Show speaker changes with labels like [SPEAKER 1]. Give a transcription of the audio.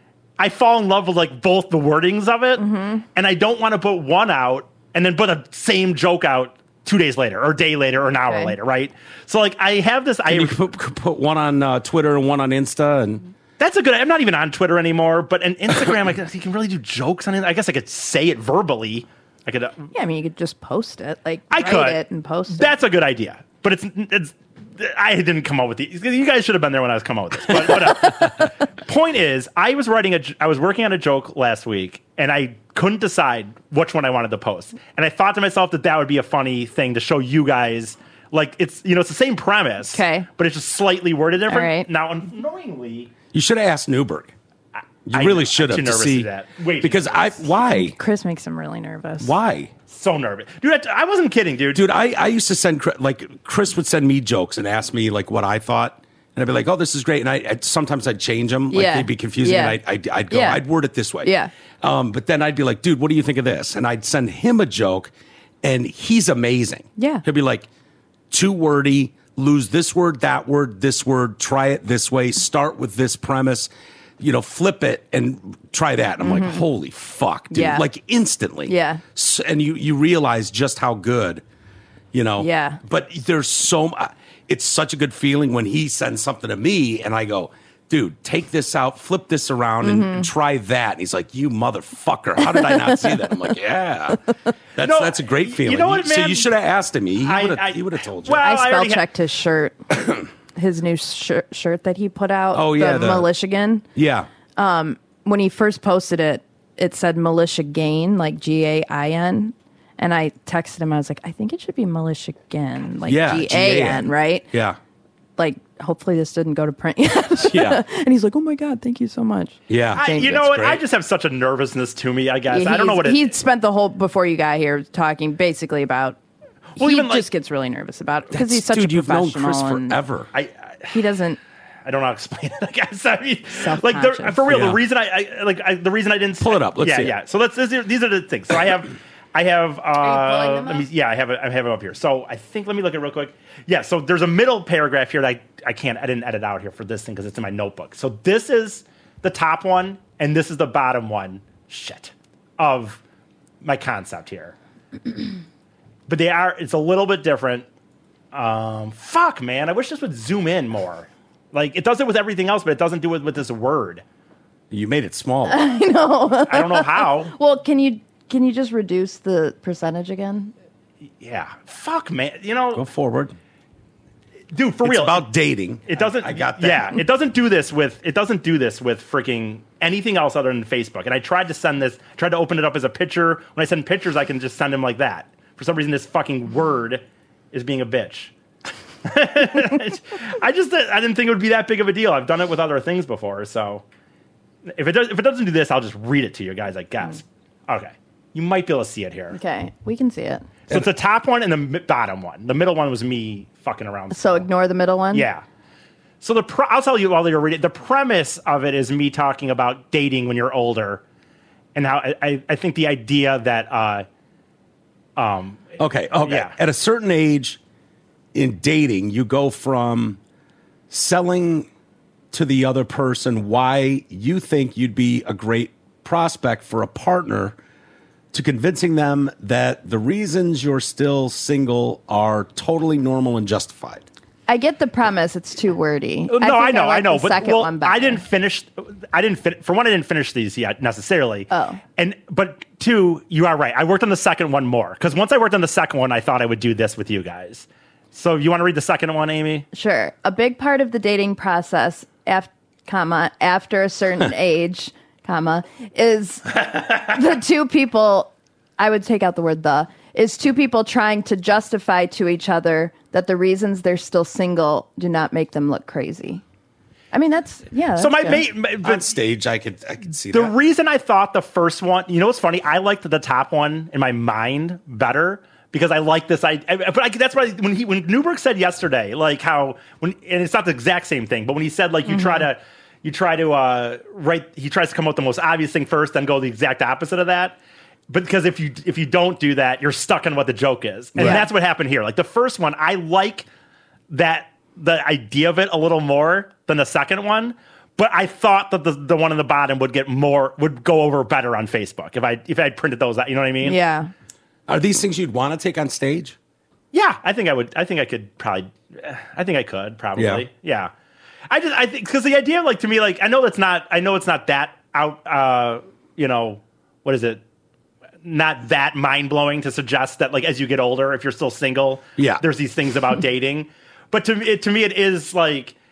[SPEAKER 1] I fall in love with like both the wordings of it, and I don't want to put one out and then put the same joke out two days later, or a day later, or an hour
[SPEAKER 2] Okay.
[SPEAKER 1] later, right? So like I have this. I
[SPEAKER 3] You could put, could put one on uh, Twitter and one on Insta, and
[SPEAKER 1] that's a good. I'm not even on Twitter anymore, but an Instagram, I guess you can really do jokes on it. I guess I could say it verbally. I could. uh,
[SPEAKER 2] Yeah, I mean, you could just post it, like
[SPEAKER 1] I
[SPEAKER 2] write
[SPEAKER 1] could
[SPEAKER 2] it and post it.
[SPEAKER 1] That's a good idea, but it's it's. I didn't come up with these. You guys should have been there when I was coming up with this. But whatever. Point is, I was writing a. j- I was working on a joke last week, and I couldn't decide which one I wanted to post. And I thought to myself that that would be a funny thing to show you guys. Like it's you know it's the same premise,
[SPEAKER 2] Okay.
[SPEAKER 1] but it's just slightly worded different.
[SPEAKER 2] right.
[SPEAKER 1] Now, unknowingly,
[SPEAKER 3] you should have asked Newberg. You
[SPEAKER 1] I-
[SPEAKER 3] really
[SPEAKER 1] I'm
[SPEAKER 3] should
[SPEAKER 1] too
[SPEAKER 3] have to
[SPEAKER 1] nervous to
[SPEAKER 3] see
[SPEAKER 1] do that. Wait.
[SPEAKER 3] because I why
[SPEAKER 2] Chris makes him really nervous.
[SPEAKER 3] why
[SPEAKER 1] so nervous, dude. I, I wasn't kidding, dude.
[SPEAKER 3] dude I I used to send Chri- like Chris would send me jokes and ask me like what I thought. And I'd be like, "Oh, this is great," and I I'd, sometimes I'd change them. Like
[SPEAKER 2] Yeah.
[SPEAKER 3] they'd be confusing,
[SPEAKER 2] Yeah.
[SPEAKER 3] and I'd, I'd, I'd go,
[SPEAKER 2] Yeah.
[SPEAKER 3] "I'd word it this way."
[SPEAKER 2] Yeah.
[SPEAKER 3] Um, but then I'd be like, "Dude, what do you think of this?" And I'd send him a joke, and he's amazing.
[SPEAKER 2] Yeah.
[SPEAKER 3] He'd be like, too wordy. Lose this word, that word, this word. Try it this way. Start with this premise. You know, flip it and try that. And I'm like, holy fuck, dude!
[SPEAKER 2] Mm-hmm. Yeah.
[SPEAKER 3] Like instantly.
[SPEAKER 2] Yeah.
[SPEAKER 3] S- and you you realize just how good, you know.
[SPEAKER 2] Yeah.
[SPEAKER 3] But there's so mu- it's such a good feeling when he sends something to me and I go, dude, take this out, flip this around, and,
[SPEAKER 1] Mm-hmm.
[SPEAKER 3] and try that. And he's like, you motherfucker, how did I not see that? I'm like, yeah, that's
[SPEAKER 1] No,
[SPEAKER 3] that's a great
[SPEAKER 1] you
[SPEAKER 3] feeling.
[SPEAKER 1] know what,
[SPEAKER 3] So
[SPEAKER 1] man?
[SPEAKER 3] you should have asked him. He
[SPEAKER 1] I-
[SPEAKER 3] would
[SPEAKER 1] I-
[SPEAKER 3] have he would have told you.
[SPEAKER 1] well-
[SPEAKER 2] I
[SPEAKER 1] I
[SPEAKER 2] spell
[SPEAKER 1] already ha-
[SPEAKER 2] checked his shirt, his new shir- shirt that he put out.
[SPEAKER 3] Oh, yeah,
[SPEAKER 2] the,
[SPEAKER 3] the-
[SPEAKER 2] Michigan.
[SPEAKER 3] yeah,
[SPEAKER 2] When he first posted it, it said militia gain, like G A I N. And I texted him. I was like, I think it should be militia gain, like
[SPEAKER 3] Yeah,
[SPEAKER 2] G A N,
[SPEAKER 3] G-A-N.
[SPEAKER 2] right?
[SPEAKER 3] yeah,
[SPEAKER 2] Like, hopefully this didn't go to print yet.
[SPEAKER 3] Yeah.
[SPEAKER 2] and he's like, Oh my god, thank you so much.
[SPEAKER 3] yeah.
[SPEAKER 1] I, you
[SPEAKER 2] That's
[SPEAKER 1] know what? I
[SPEAKER 3] great.
[SPEAKER 1] just have such a nervousness to me. I guess
[SPEAKER 2] Yeah,
[SPEAKER 1] I don't know
[SPEAKER 2] he's-
[SPEAKER 1] what it.
[SPEAKER 2] he spent the whole before you got here talking basically about.
[SPEAKER 1] Well,
[SPEAKER 2] he
[SPEAKER 1] even, like-
[SPEAKER 2] just gets really nervous about it because
[SPEAKER 3] That's-
[SPEAKER 2] he's such
[SPEAKER 3] dude,
[SPEAKER 2] a
[SPEAKER 3] you've known
[SPEAKER 2] professional.
[SPEAKER 3] Chris
[SPEAKER 2] and
[SPEAKER 3] forever.
[SPEAKER 1] I, I
[SPEAKER 2] He doesn't.
[SPEAKER 1] I don't know how to explain it. I guess I mean, like the,
[SPEAKER 2] Self-conscious.
[SPEAKER 1] for real,
[SPEAKER 3] Yeah.
[SPEAKER 1] the reason I, I like I, the reason I didn't
[SPEAKER 3] Pull it up. Let's
[SPEAKER 1] yeah,
[SPEAKER 3] see it.
[SPEAKER 1] yeah. So let's these are, these are the things. So I have, I have. Uh,
[SPEAKER 2] Are you pulling them
[SPEAKER 1] let me-
[SPEAKER 2] up?
[SPEAKER 1] yeah, I have it. I have it up here. So I think let me look at it real quick. Yeah. So there's a middle paragraph here that I, I can't I didn't edit out here for this thing because it's in my notebook. So this is the top one and this is the bottom one. Shit, of my concept here. but they are. It's a little bit different. Um, fuck, man. I wish this would zoom in more. Like it does it with everything else, but it doesn't do it with this word.
[SPEAKER 3] you made it small.
[SPEAKER 1] I don't know how.
[SPEAKER 2] Well, can you can you just reduce the percentage again?
[SPEAKER 1] Yeah. Fuck, man. You
[SPEAKER 3] Go
[SPEAKER 1] know,
[SPEAKER 3] forward.
[SPEAKER 1] dude, for
[SPEAKER 3] It's
[SPEAKER 1] real.
[SPEAKER 3] about dating.
[SPEAKER 1] it doesn't.
[SPEAKER 3] I, I got that.
[SPEAKER 1] Yeah, it doesn't do this with. It doesn't do this with freaking anything else other than Facebook. And I tried to send this. Tried to open it up as a picture. When I send pictures, I can just send them like that. For some reason, this fucking word is being a bitch. I just I didn't think it would be that big of a deal. I've done it with other things before, so if it does if it doesn't do this, I'll just read it to you guys. I guess.
[SPEAKER 3] Mm.
[SPEAKER 1] Okay, you might be able to see it here.
[SPEAKER 2] Okay, we can see it.
[SPEAKER 1] So it's the top one and the mi- bottom one. The middle one was me fucking around.
[SPEAKER 2] So ignore the middle one.
[SPEAKER 1] Yeah. So the pre- I'll tell you while you're reading. The premise of it is me talking about dating when you're older, and how I- I, I think the idea that uh,
[SPEAKER 3] Okay. Okay.
[SPEAKER 1] Yeah.
[SPEAKER 3] At a certain age in dating, you go from selling to the other person why you think you'd be a great prospect for a partner to convincing them that the reasons you're still single are totally normal and justified.
[SPEAKER 2] I get the premise. It's too wordy.
[SPEAKER 1] Uh, no,
[SPEAKER 2] think
[SPEAKER 1] I, know,
[SPEAKER 2] like
[SPEAKER 1] I know,
[SPEAKER 2] the
[SPEAKER 1] but
[SPEAKER 2] second
[SPEAKER 1] well,
[SPEAKER 2] one better.
[SPEAKER 1] I didn't finish. I didn't fin- for one, I didn't finish these yet necessarily.
[SPEAKER 2] Oh.
[SPEAKER 1] and but two, you are right. I worked on the second one more because once I worked on the second one, I thought I would do this with you guys. So you want to read the second one, Amy?
[SPEAKER 2] Sure. A big part of the dating process, af- comma, after a certain age, comma, is the two people, I would take out the word the, is two people trying to justify to each other that the reasons they're still single do not make them look crazy. I mean, that's, yeah.
[SPEAKER 1] so my,
[SPEAKER 2] that's good.
[SPEAKER 1] mate, ma- but
[SPEAKER 3] On stage, I could I could see
[SPEAKER 1] The
[SPEAKER 3] that.
[SPEAKER 1] reason I thought the first one, you know what's funny? I liked the top one in my mind better because I like this. I, I but I, that's why when he when Newberg said yesterday, like how when and it's not the exact same thing, but when he said like you try to you try to uh, write, he tries to come up with the most obvious thing first, then go the exact opposite of that. But because if you if you don't do that, you're stuck on what the joke is, and
[SPEAKER 2] Right.
[SPEAKER 1] that's what happened here. Like the first one, I like that the idea of it a little more than the second one. But I thought that the, the one on the bottom would get more would go over better on Facebook if I if I printed those out. You know what I mean?
[SPEAKER 2] Yeah.
[SPEAKER 3] Are these things you'd want to take on stage?
[SPEAKER 1] Yeah, I think I would. I think I could probably. I think I could probably.
[SPEAKER 3] Yeah.
[SPEAKER 1] Yeah. I just I think because the idea like to me like I know that's not I know it's not that out uh you know what is it not that mind blowing to suggest that like as you get older if you're still single
[SPEAKER 3] Yeah.
[SPEAKER 1] there's these things about dating but to me it, to me it is like